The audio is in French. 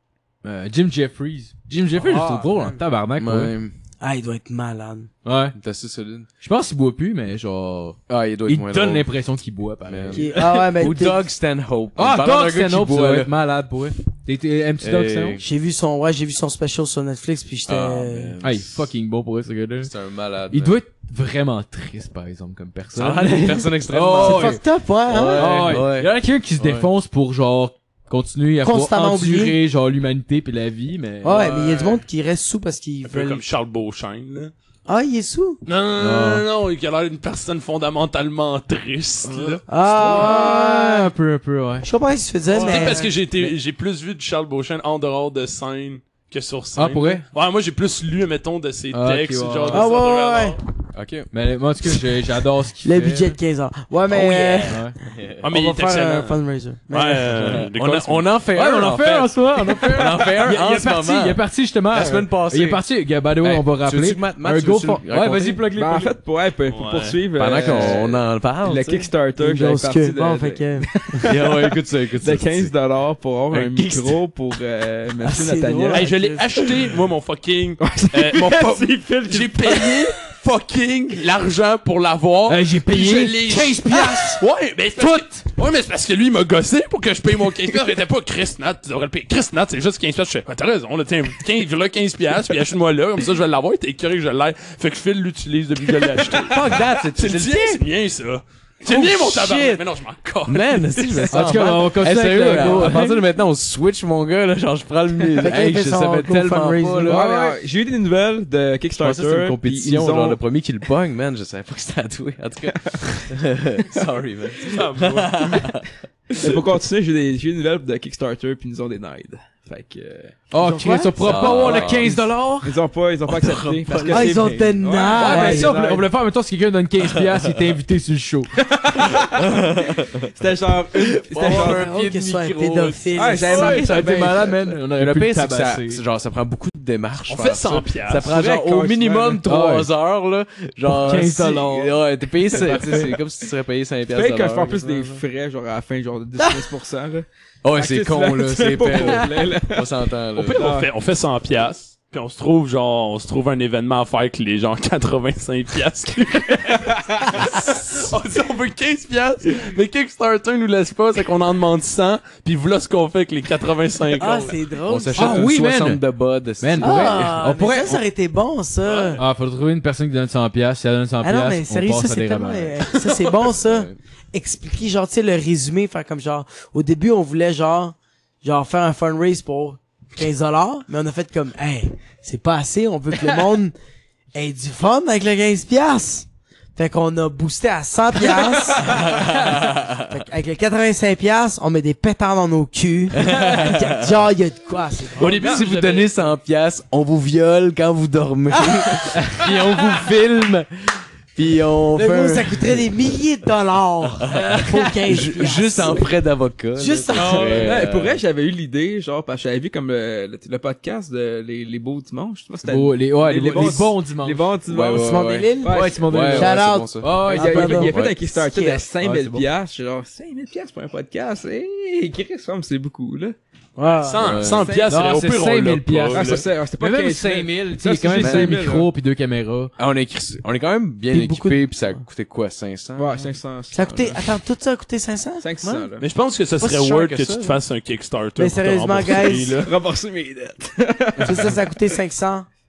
euh, Jim Jeffries. Jim Jeffries, je le trouve drôle en tabarnak, ouais. Ah, Ouais. ah, il doit être malade. Ouais. T'es assez solide. Je pense qu'il boit plus, mais genre... Ah, il doit être Il moins donne drôle. l'impression qu'il boit, pareil. Man. Ok, Ah ouais, mais Ou t'es- Doug Stanhope. On Ah, parle d'un Doug gars qui Stanhope, boit, ça va là. être malade, pour vrai. T'es- t'es- Aimes-tu Doug Et- Stanhope? j'ai vu son, ouais, j'ai vu son special sur Netflix, puis j'étais, Ah, euh, man. Ah, il est fucking bon pour vrai, ce gars-là. C'est un malade. Il man. doit être vraiment triste, par exemple, comme personne. Ça Ah, a l'air d'une personne extrêmement... Oh, c'est ouais. fucked up, ouais, hein? Ah ouais. Ouais, ouais. Il y en a quelqu'un qui se Ouais. défonce pour genre continuer à Constamment pouvoir endurer oublié. genre l'humanité puis la vie mais Ouais, mais il y a du monde qui reste sous parce qu'ils Un peu veulent. comme Charles Beauchesne, là. Ah. Ah, il est sous? Non, non, non, non, non, il a l'air d'une personne fondamentalement triste, là. Ah, ouais. un peu un peu ouais Je comprends ce que tu faisais, Peut-être mais. parce que j'ai été, j'ai plus vu de Charles Beauchamp en dehors de scène que sur scène. Ah, pour vrai? Ouais, moi j'ai plus lu, mettons, de ses Ah, ok, textes, ouais. genre. de Ah, ses ouais, affaires Ok. mais moi en tout cas j'ai- j'adore ce qu'il Le fait budget de 15 ans. Ouais, mais. euh, ouais. dehors. Ah, mais on il va est faire un excellent. fundraiser. Mais- Ouais, euh, des On, a- quoi, on en fait Ah, Ouais, on un. en fait un en soi on en fait On un en fait un il, il en est ce parti moment. il est parti justement euh, La semaine passée. il est parti gars, by the way Hey, on va tu veux-tu rappeler que Matt- Matt, un tu veux-tu GoFund- le ouais raconter? vas-y plug les Ben, en fait, pour, ouais, pour, pour Ouais. poursuivre. Pendant euh, qu'on en parle. Le tu sais. Kickstarter, Une j'avais grosse parti queue. de, Bon, de- fait que. Yeah, ouais, écoute ça, écoute de ça. 15 dollars pour avoir Un un, Kickstarter. micro pour euh, Monsieur c'est Nathaniel. drôle. Hey, je l'ai acheté, moi, mon fucking. euh, mon fu- j'ai payé fucking l'argent pour l'avoir. Euh, j'ai Puis payé je l'ai- Ah! 15 piastres Ouais, mais c'est parce que- Ouais, mais c'est parce que lui, il m'a gossé pour que je paye mon 15$. J'étais pas Chris Nat, tu devrais le payer. Chris Nat, c'est juste 15$. Je fais, Ah, t'as raison, là, tiens, 15, je l'ai 15$, puis achète-moi là, comme ça, je vais l'avoir, t'es curieux que je l'ai. Fait que Phil l'utilise depuis que je l'ai acheté. Fuck that, C'est le tien, Oh, c'est bien, ça. C'est bien, mon tabac. shit. Mais non, je m'en colle. Man, si je me sens. En tout cas, mal. on va continuer Hey, avec sérieux, le go. À partir de maintenant, on switch, mon gars, là. Genre, je prends le milieu. Fait qu'il Hey, fait je son savais go tellement pas, fundraiser. là. Ouais, mais, euh, j'ai eu des Je pensais nouvelles de que c'était Kickstarter. une puis ils compétition, ont- genre le premier qui le pogne, man. Je savais pas que c'était à toi. En tout cas, sorry, man. Mais pour continuer, j'ai des, j'ai eu des nouvelles de Kickstarter puis ils nous ont denied. Fait que, euh, oh ont Chris quoi? on pourra pas Ah. avoir le 15 dollars ils ont pas, ils ont pas accepté. Parce que Ah, c'est- ils ont Ouais, denied. Ouais, Ah, mais ouais, ça, on voulait- on voulait faire, mettons, si quelqu'un donne 15 piastres, il était invité sur le show. C'était genre une, c'était genre, Ah, ok, c'est un pédophile. Ah, Ouais, j'avais ça. marqué Ça a été ben, malade, man. On aurait Le pu pire, c'est que ça, tabasser. c'est genre, ça prend beaucoup de démarches. On faire fait ça. 100 Ça prend genre au Ouais, minimum ouais. 3 heures, là. Genre, Pour 15 si- dollars. Ouais, t'es payé, c'est tu sais, c'est comme si tu serais payé 5 Fait piastres. que de je l'heure, fais plus là. des frais, genre à la fin, genre de 10-15%, là. Ouais, c'est con, là. C'est pas pelle. pour vrai, là. On s'entend, là. Au pire, on fait, on fait 100 piastres. Puis on se trouve, genre, on se trouve un événement à faire avec les gens 85 piastres. on dit, on veut 15 piastres, mais Kickstarter nous laisse pas, c'est qu'on en demande 100, puis voilà ce qu'on fait avec les 85 Ah, autres. c'est drôle. On s'achète Ah une oui, man. 60 de bod. Man, pour vrai, Ah, on mais pourrait- ça, ça aurait été bon, ça. Ah, faut trouver une personne qui donne 100 piastres. Si elle donne 100 Ah non, mais piastres, on sérieux, ça, passe à c'est des tellement... rabais. euh, Ça, c'est bon, ça. Expliquer, genre, tu sais, le résumé, faire comme genre... Au début, on voulait, genre, genre faire un fundraise pour 15 mais on a fait comme, hey, c'est pas assez, on veut que le monde ait du fun avec le 15 piastres. Fait qu'on a boosté à 100 piastres. Fait qu'avec le 85 piastres, on met des pétards dans nos culs. genre, il y a de quoi, c'est bon. Au début, Si vous j'avais- donnez 100 piastres, on vous viole quand vous dormez. puis on vous filme. Puis on Le fait gros, ça un- coûterait des milliers de dollars pour 15 ju- piastres. juste en frais d'avocat. là. Juste en- Ça serait, Ouais, pour euh, vrai, j'avais eu l'idée, genre, parce que j'avais vu comme euh, le, le podcast de les, les beaux dimanches, je sais pas si c'était- Beau- les, ouais, les, les bons- bons dimanches. les bons dimanches. ouais, Simon ouais. Delille? Ouais, Ouais, Simon Ouais, ouais, Delille. Shout out. c'est bon, ça. Ah, il y Il, a- a, Ah, il a- il a pardon. fait un Kickstarter Ouais. de 5000 Ouais, c'est bon. piastres, genre 5000 piastres pour un podcast. Hey, Chris, comme c'est beaucoup là. Ouais. 100, 100 piastres, Non, au c'est pire, on 5000 l'a piastres. pas, Ah, là. ça c'est ah, c'était Ah. pas Mais même 15 000. 5000, tu Ça, sais, quand même c'est 5 5000, là. micros puis deux caméras. Ah, on, est, cri- on est quand même bien Puis beaucoup équipé, puis ça a coûté quoi, 500? Ouais, 500. Ça a coûté, attends, tout ça a coûté 500? 500 là. Mais je pense que ce Pas si serait cher worth que que, tu ça, te là. fasses un Kickstarter. pour Mais te sérieusement, rembourser, guys. là. Rembourser mes dettes. Tout ça, ça a coûté 500.